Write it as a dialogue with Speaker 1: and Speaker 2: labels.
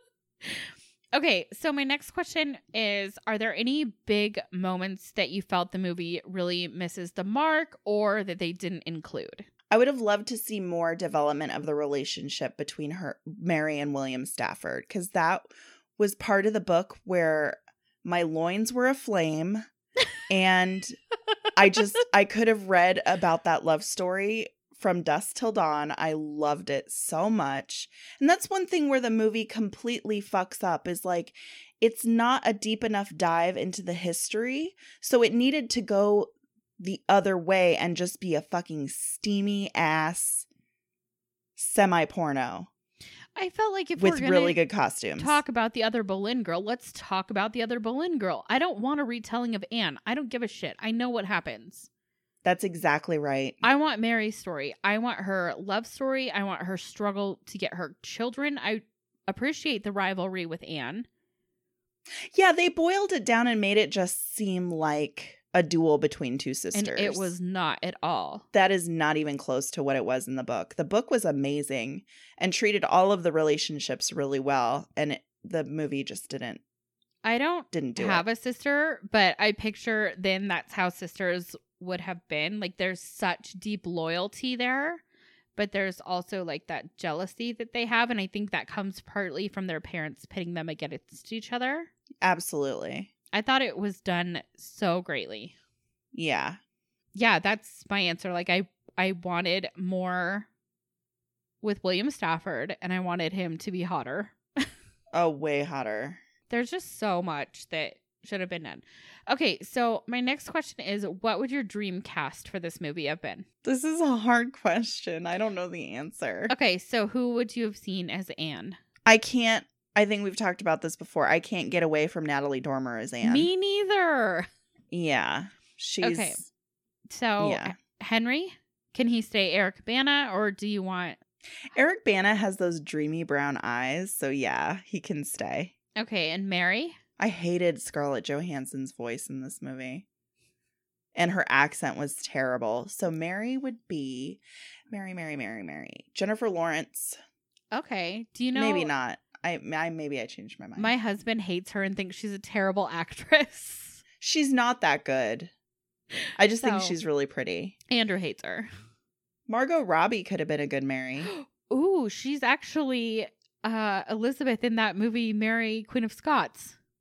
Speaker 1: okay, so my next question is Are there any big moments that you felt the movie really misses the mark or that they didn't include?
Speaker 2: I would have loved to see more development of the relationship between her Mary and William Stafford because that was part of the book where my loins were aflame and I just I could have read about that love story from dusk till dawn. I loved it so much. And that's one thing where the movie completely fucks up is like it's not a deep enough dive into the history, so it needed to go the other way and just be a fucking steamy ass semi porno
Speaker 1: I felt like if
Speaker 2: with
Speaker 1: we're gonna
Speaker 2: really good costumes.
Speaker 1: talk about the other Boleyn girl, let's talk about the other Boleyn girl. I don't want a retelling of Anne. I don't give a shit. I know what happens.
Speaker 2: That's exactly right.
Speaker 1: I want Mary's story. I want her love story. I want her struggle to get her children. I appreciate the rivalry with Anne.
Speaker 2: Yeah, they boiled it down and made it just seem like a duel between two sisters.
Speaker 1: And it was not at all.
Speaker 2: that is not even close to what it was in the book. The book was amazing and treated all of the relationships really well, and it, the movie just didn't
Speaker 1: I don't
Speaker 2: didn't do
Speaker 1: have
Speaker 2: it.
Speaker 1: a sister, but I picture then that's how sisters would have been. Like there's such deep loyalty there, but there's also like that jealousy that they have. And I think that comes partly from their parents pitting them against each other.
Speaker 2: Absolutely,
Speaker 1: I thought it was done so greatly.
Speaker 2: yeah.
Speaker 1: Yeah, that's my answer. Like I I wanted more with William Stafford and I wanted him to be hotter.
Speaker 2: Oh, way hotter.
Speaker 1: there's just so much that should have been done. Okay, so my next question is what would your dream cast for this movie have been?
Speaker 2: This is a hard question. I don't know the answer.
Speaker 1: Okay, so who would you have seen as Anne?
Speaker 2: I can't. I think we've talked about this before. I can't get away from Natalie Dormer as Anne.
Speaker 1: Me neither.
Speaker 2: Yeah, she's
Speaker 1: Okay. So
Speaker 2: Yeah.
Speaker 1: Henry, can he stay Eric Bana or do you want
Speaker 2: Eric Bana has those dreamy brown eyes, so yeah, he can stay.
Speaker 1: Okay, and Mary?
Speaker 2: I hated Scarlett Johansson's voice in this movie. And her accent was terrible. So Mary would be Mary, Mary, Mary, Mary. Jennifer Lawrence.
Speaker 1: Okay. Do you know
Speaker 2: maybe not. I, I maybe I changed my mind.
Speaker 1: My husband hates her and thinks she's a terrible actress.
Speaker 2: she's not that good. I just think
Speaker 1: So-
Speaker 2: she's really pretty.
Speaker 1: Andrew hates her.
Speaker 2: Margot Robbie could have been a good Mary.
Speaker 1: Ooh, she's actually uh Elizabeth in that movie Mary Queen of Scots.